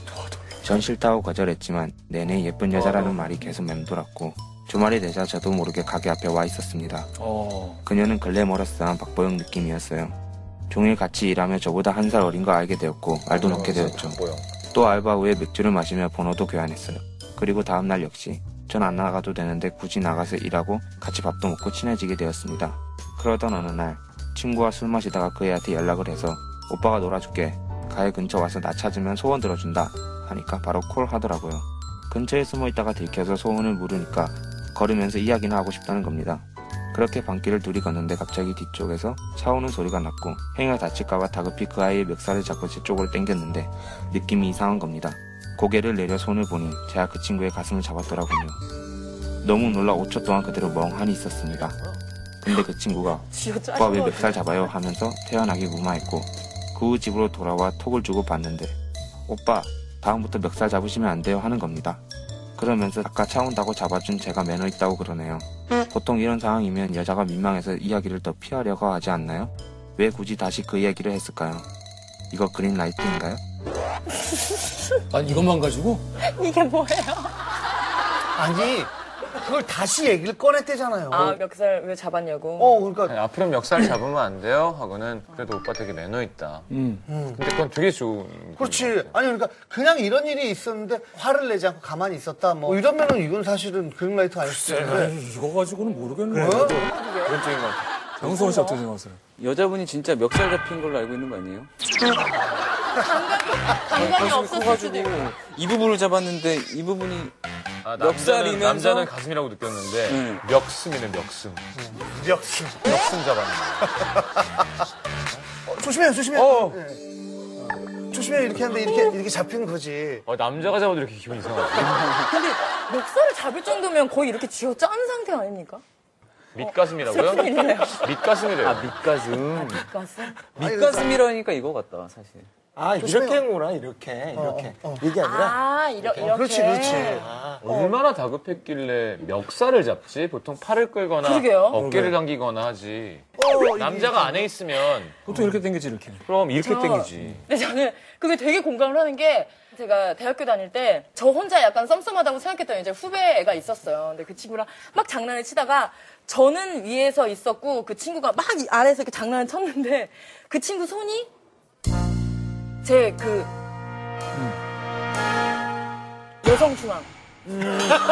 전 싫다고 거절했지만 내내 예쁜 여자라는 말이 계속 맴돌았고 주말이 되자 저도 모르게 가게 앞에 와 있었습니다. 어. 그녀는 근래 멀었어한 박보영 느낌이었어요. 종일 같이 일하며 저보다 한 살 어린 걸 알게 되었고 말도 놓게 되었죠. 뭐야? 또 알바 후에 맥주를 마시며 번호도 교환했어요. 그리고 다음날 역시 전 안 나가도 되는데 굳이 나가서 일하고 같이 밥도 먹고 친해지게 되었습니다. 그러던 어느 날 친구와 술 마시다가 그 애한테 연락을 해서 오빠가 놀아줄게. 가해 근처 와서 나 찾으면 소원 들어준다 하니까 바로 콜 하더라고요. 근처에 숨어 있다가 들켜서 소원을 물으니까 걸으면서 이야기나 하고 싶다는 겁니다. 그렇게 밤길을 둘이 걷는데 갑자기 뒤쪽에서 차 오는 소리가 났고 행여 다칠까봐 다급히 그 아이의 멱살을 잡고 제 쪽으로 당겼는데 느낌이 이상한 겁니다. 고개를 내려 손을 보니 제가 그 친구의 가슴을 잡았더라군요. 너무 놀라 5초 동안 그대로 멍하니 있었습니다. 근데 그 친구가 오빠 왜 몇 살 잡아요 하면서 태연하게 무마했고 그 후 집으로 돌아와 톡을 주고 봤는데 오빠 다음부터 몇 살 잡으시면 안 돼요 하는 겁니다. 그러면서 아까 차 온다고 잡아준 제가 매너 있다고 그러네요. 보통 이런 상황이면 여자가 민망해서 이야기를 더 피하려고 하지 않나요? 왜 굳이 다시 그 이야기를 했을까요? 이거 그린라이트인가요? 아니 이것만 가지고? 이게 뭐예요? 아니 그걸 다시 얘기를 꺼냈대잖아요. 어. 아, 멱살 왜 잡았냐고. 어 그러니까 아니, 네, 앞으로 멱살 잡으면 안 돼요? 하고는 그래도 오빠 되게 매너 있다. 음. 근데 그건 되게 좋은. 그렇지. 아니 그러니까 그냥 이런 일이 있었는데 화를 내지 않고 가만히 있었다. 뭐 이러면은 이건 사실은 그린라이트 아닐 수도 네. 있는데. 아니, 이거 가지고는 모르겠네. 그래? 그런 쪽인 것 같아. 장성호 씨 어떻게 생각하세요? 여자분이 진짜 멱살 잡힌 걸로 알고 있는 거 아니에요? 감각이 없었을 수도 커가지고 있고. 이 부분을 잡았는데 이 부분이 아, 멱살이면서- 남자는, 남자는 가슴이라고 느꼈는데, 응. 멱슴이네, 멱슴. 역시. 멱슴 잡았네. 어, 조심해요, 조심해요. 어. 네. 조심해요 이렇게 하는데 이렇게 어. 이렇게 잡히는 거지. 어, 남자가 잡아도 이렇게 기분이 이상하지. 근데 멱살을 잡을 정도면 거의 이렇게 쥐어 짠 상태 아닙니까? 밑가슴이라고요? 이래요. 밑가슴이래요. 아, 밑가슴 가슴? 밑가슴이라니까 이거 같다 사실 아 이렇게 한구나 이렇게 이렇게 아. 이게 아니라 아, 이러, 이렇게. 어, 그렇지, 그렇지. 어. 얼마나 다급했길래 멱살을 잡지? 보통 팔을 끌거나 그러게요. 어깨를 당기거나 하지. 남자가 안에 있으면 보통 이렇게 당기지 이렇게. 그럼 이렇게 저- 땡기지. 어. 근데 저는 그게 되게 공감을 하는 게 제가 대학교 다닐 때 저 혼자 약간 썸썸하다고 생각했던 이제 후배가 있었어요. 근데 그 친구랑 막 장난을 치다가 저는 위에서 있었고 그 친구가 막 이- 아래에서 이렇게 장난을 쳤는데 그 친구 손이 제 그 여성 중앙